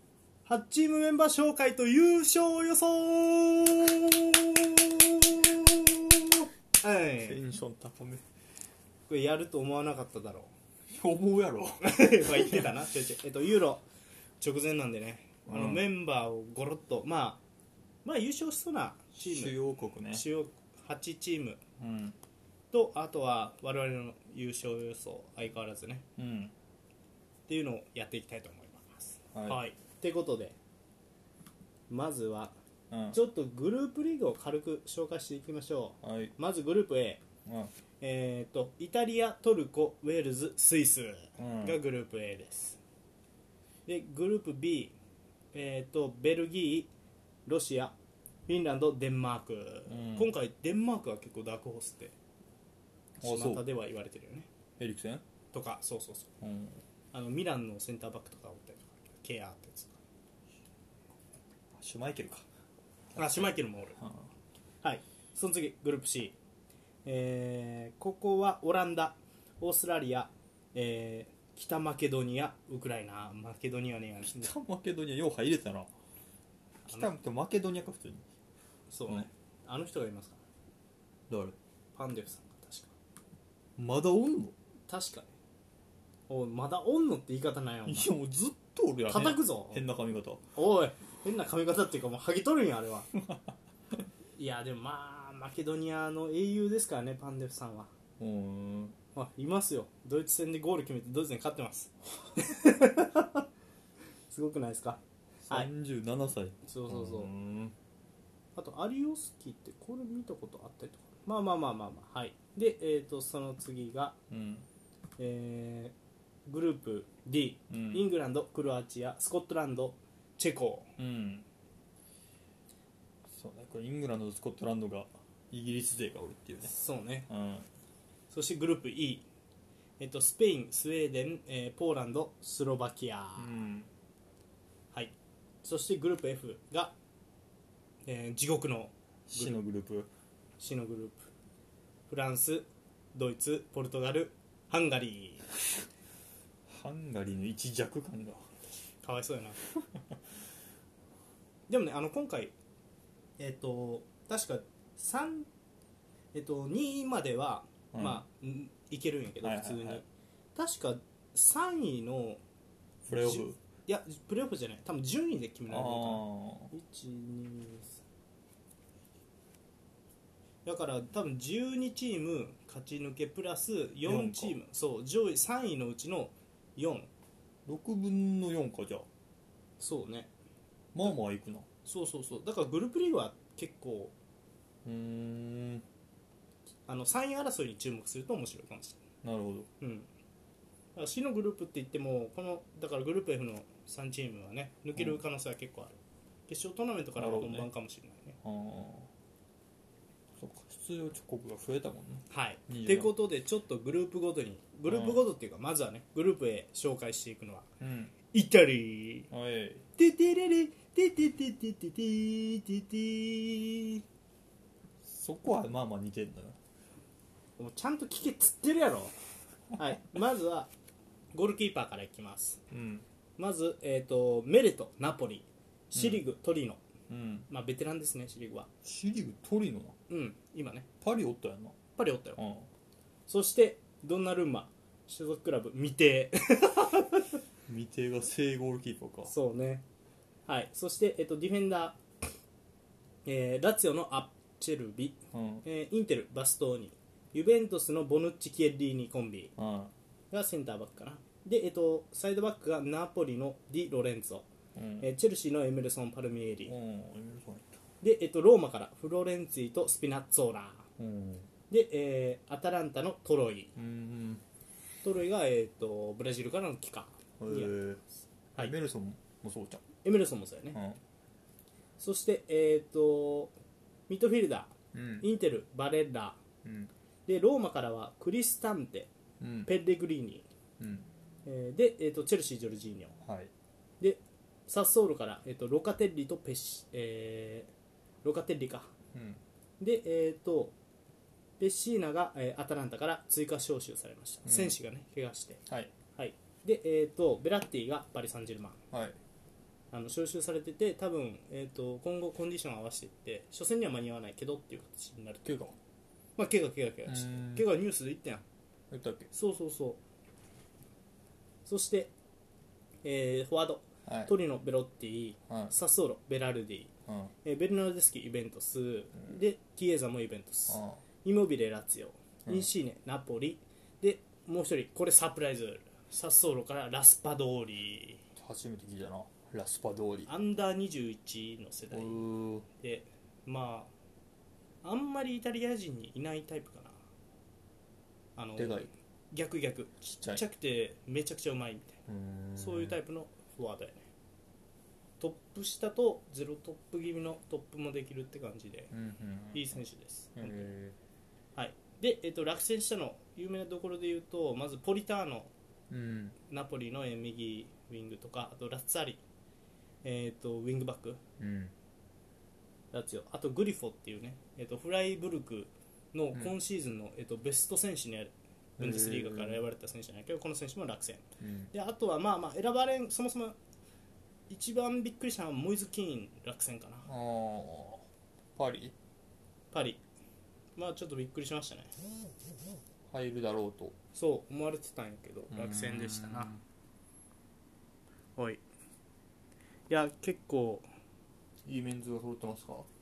8チームメンバー紹介と優勝予想はいンション高めこれやると思わなかっただろ思うやうろ まあ言ってたなちょいちょいえっとユーロ直前なんでねあのうんメンバーをゴロッとまあまあ優勝しそうなチ 主ーム要国ね主要8チームうんとあとは我々の優勝予想相変わらずねうんっていうのをやっていきたいと思います。は。はいいってことでまずはうんちょっとグループリーグを軽く紹介していきましょ。はいうまずグループ A、うんえー、とイタリア、トルコ、ウェールズ、スイスうんがグループ A です。でグループ B、えー、とベルギー、ロシア、フィンランド、デンマーク、うん今回デンマークは結構ダークホースってあそう巷では言われてるよね。エリクセンとかそうそうそう。うんあのミランのセンターバックとかおったりとかケアってやつとシュマイケルかかあシュマイケルもおるはいその次グループ C えーここはオランダオーストラリア、えー北マケドニアウクライナマケドニアねやん北マケドニアよう入れてたな北とマケドニアか普通にそうね、うんあの人がいますか誰パンデフさんが確かまだおんの確かねおいまだおんのって言い方ないよお前いやもうずっと俺ら叩くぞ変な髪型おい変な髪型っていうかもう剥ぎ取るんやあれはいやでもまあマケドニアの英雄ですからねパンデフさんはうんあいますよドイツ戦でゴール決めてドイツに勝ってます すごくないですかはい37歳そうそうそう、んあとアリオスキーってこれ見たことあったりとかまあまあまあまあまあはいでえー、とその次が、うんえーグループ D、うんイングランドクロアチアスコットランドチェコうんそうねこれイングランドとスコットランドがイギリス勢がおるっていうねそうねうんそしてグループ E、えっと、スペイン、スウェーデン、えーポーランド、スロバキア、うんはい、そしてグループ F が、えー地獄の C のグループ C のグループフランス、ドイツ、ポルトガル、ハンガリハンガリーの一弱感がーかわいそうやな でもねあの今回えっ、と確か三えっ、と2位までは、うんまあんいけるんやけどはい普はい通はいに、確か3位のプレーオフいやプレーオフじゃない多分順位で決めあられるのあかな123だから多分12チーム勝ち抜けプラス4チームそう上位3位のうちの4 6分の4かじゃあそうねまあまあいくなそうそうそうだからグループリーグは結構うーんなあの3位争いに注目すると面白いかもしるほどれない、うん、だから死のグループって言ってもこのだからグループ F の3チームはね抜ける可能性は結構ある、決勝トーナメントからが本番かもしれないねああそっか出場国が増えたもんねはい、いいよってことでちょっとグループごとにグループごとっていうかまずはねグループへ紹介していくのはうんイタリーはいててれれててててててててそこはまあまあ似てんだなもうちゃんと聞けっつってるやろはいまずはゴールキーパーからいきますうんまず、えー、とメレトナポリシリグ、トリノうんまあベテランですねシリグはシリグトリノなうん今ねパリおったやんやなっぱりおったようんそしてドンナルンマ所属クラブ未定未定が正ゴールキーパーかそうね、はい、そして、えっと、ディフェンダー、えーラツィオのアッチェルビ、うんえーインテル、バストーニユベントスのボヌッチ・キエッリーニコンビうんがセンターバックかなで、えっと、サイドバックがナポリのディ・ロレンツォ、うんえーチェルシーのエメルソン・パルミエリうんエミルソンやったで、えっと、ローマからフロレンツィとスピナッツォーラうんで、えーアタランタのトロイうんトロイが、えっと、ブラジルからの帰化へえはいエメルソンもそうじエメルソンもそうやね、ゃんそして、えっとミッドフィルダーうんインテル、バレッラうんでローマからはクリスタンテ、うんペレグリーニ、うんえーで、えー、とチェルシー、ジョルジーニョはいでサッソールから、えー、とロカテッリとペシ、えーロカテッリかうんで、えー、とペッシーナが、えーアタランタから追加招集されました、うん選手がね怪我して、はいはい、で、えー、とベラッティがパリ・サンジェルマンはいあの招集されてて多分、えー、と今後コンディションを合わせていって初戦には間に合わないけどっていう形になる9かまあ怪我怪我怪我してうん怪我はニュースで言ったやん言ったっけそうそうそうそして、えーフォワードはいトリノ・ベロッティはいサスオロ・ベラルディ、うんうんえーベルナルデスキ・イベントス、でキエザもイベントス、イモビレ・ラツィオうんインシーネ、ナポリでもう一人これサプライズサッソーロからラスパドーリ初めて聞いたなラスパ通りアンダー21の世う代ーでまああんまりイタリア人にいないタイプかなあのでかい逆逆ちっちちゃっいちゃくてめちゃくちゃうまいみたいなうーんそういうタイイプのフォワードやねトップ下とゼロトップ気味のトップもできるって感じでプうんうんいい選手です、へえはい、で、えっと落選したの有名なところで言うとまずポリターノうんナポリのえー右ウィングとかあとラッツァリ、えっとウィングバックうんラツィオあとグリフォっていうね、えっとフライブルクの今シーズンの、えっとベスト選手にあるブンデスリーガから選ばれた選手じゃないけどこの選手も落選うんであとはまあまあ選ばれんそもそも一番びっくりしたのはモイズ・キーン落選かなああパリパリまあちょっとびっくりしましたね入るだろうとそう思われてたんやけど落選でしたなはいいや結構いいメンズが揃ってますか